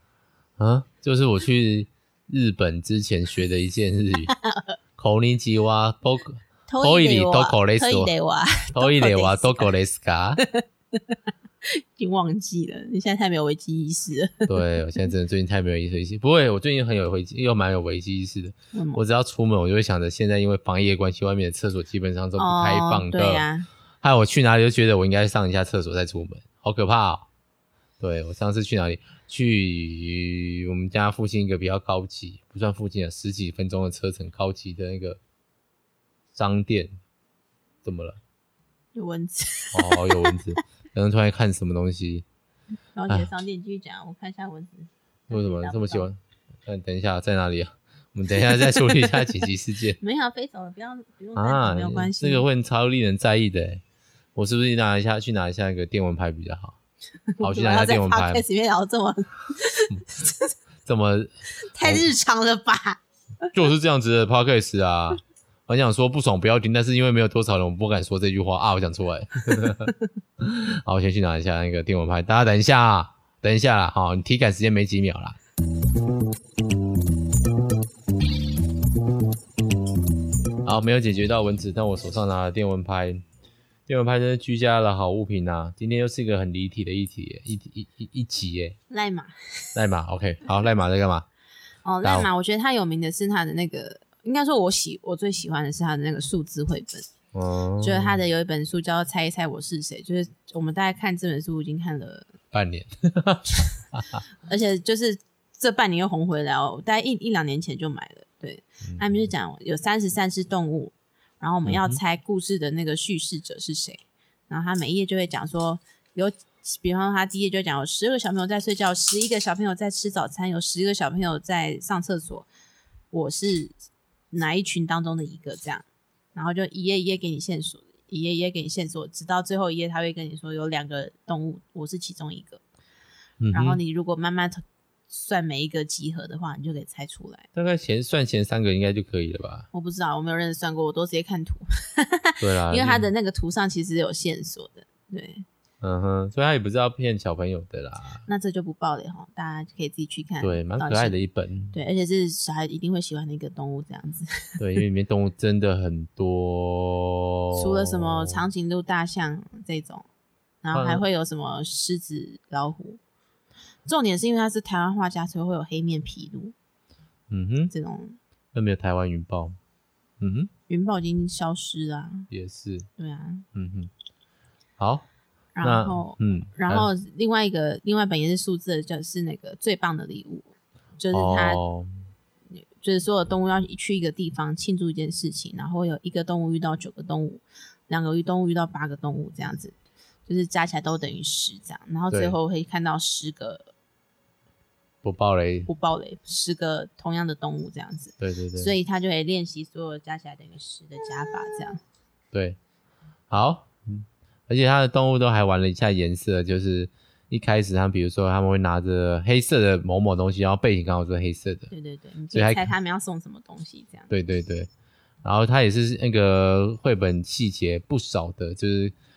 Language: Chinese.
啊，就是我去日本之前学的一件日语，口令吉哇都偷偷一里得都哇口雷偷死我一得啊哇，都一脸哇都都狗雷斯卡。 已经忘记了。你现在太没有危机意识 了。对我现在真的最近太没有危机，不会，我最近很有危机，又蛮有危机意识的。为什么我只要出门，我就会想着现在因为防疫的关系，外面的厕所基本上都不开放哦、的。对呀、害我去哪里都觉得我应该上一下厕所再出门，好可怕、哦。对我上次去哪里？去我们家附近一个比较高级，不算附近啊，十几分钟的车程，高级的那个商店。怎么了？有蚊子。哦，有 蚊子，可能突然看什么东西。然后你的商店继续讲，我看一下蚊子。为什么这么喜欢？嗯，等一下，在哪里啊？ 我们等一下再处理一下紧急事 件没有飞走了，不要不用担心，啊，没有关系。这个会超令人在意的欸。我是不是拿一下去拿一下一个电蚊拍比较好？好，我我去们拿一要下在电蚊 p 拍哦 o d。里面聊这么怎么 太日常了吧？就是这样子的 podcast 啊。我很想说不爽不要听，但是因为没有多少人，我不敢说这句话啊。我讲出来， 好，我先去拿一下那个电蚊拍。大家等一下啊，等一下啦，好，你体感时间没几秒啦。好，没有解决到蚊子，但我手上拿了电蚊拍。电蚊拍真是居家的好物品啊！今天又是一个很离题的一题耶，一题一一一集耶。赖马赖马，OK，好，赖马在干嘛？哦，打赖马，我觉得他有名的是他的那个，应该说我喜我最喜欢的是他的那个数字绘本，嗯，就是他的有一本书叫《猜一猜我是谁》，就是我们大概看这本书已经看了，嗯半年。而且就是这半年又红回来哦，我大概一一两年前就买了。对，他们就讲有三十三只动物，然后我们要嗯嗯哼猜故事的那个叙事者是谁，然后他每一页就会讲说有。比方说，他第一页就讲有十个小朋友在睡觉，十一个小朋友在吃早餐，有十个小朋友在上厕所。我是哪一群当中的一个这样，然后就一页一页给你线索，一页一页给你线索，直到最后一页他会跟你说有两个动物，我是其中一个。嗯哼然后你如果慢慢算每一个集合的话，你就可以猜出来。大概前算前三个应该就可以了 吧？我不知道，我没有认真算过，我都直接看图，对啦，因为它的那个图上其实有线索的。对，嗯哼，所以他也不是要骗小朋友的 啦。那这就不爆雷哈，大家可以自己去看。对，蛮可爱的到底是。一 本。对，而且是小孩一定会喜欢的一个动物，这样子。，对，因为里面动物真的很多除了什么哦长颈鹿、大象这种，嗯然后还会有什么狮子、老虎。重点是因为它是台湾画家，所以会有黑面琵鹭嗯哼，这种。那没有台湾云豹，嗯哼，云豹已经消失啦、也是，对啊。嗯哼，好，那然后嗯，然啊后另外一个另外一本也是数字的，就是那个最棒的礼物，就是它、哦，就是所有动物要去一个地方庆祝一件事情，然后有一个动物遇到九个动物，两个动物遇到八个动物这样子，就是加起来都等于十这样，然后最对后会看到十个不爆雷，不暴雷，十个同样的动物这样子，对对对，所以他就可以练习所有加起来等于十的加法这样。对，好，嗯，而且它的动物都还玩了一下颜色，就是一开始他们比如说他们会拿着黑色的某某东西，然后背景刚好是黑色的，对对对，你可所以还以猜他们要送什么东西这样。对对对，然后它也是那个绘本细节不少的，就是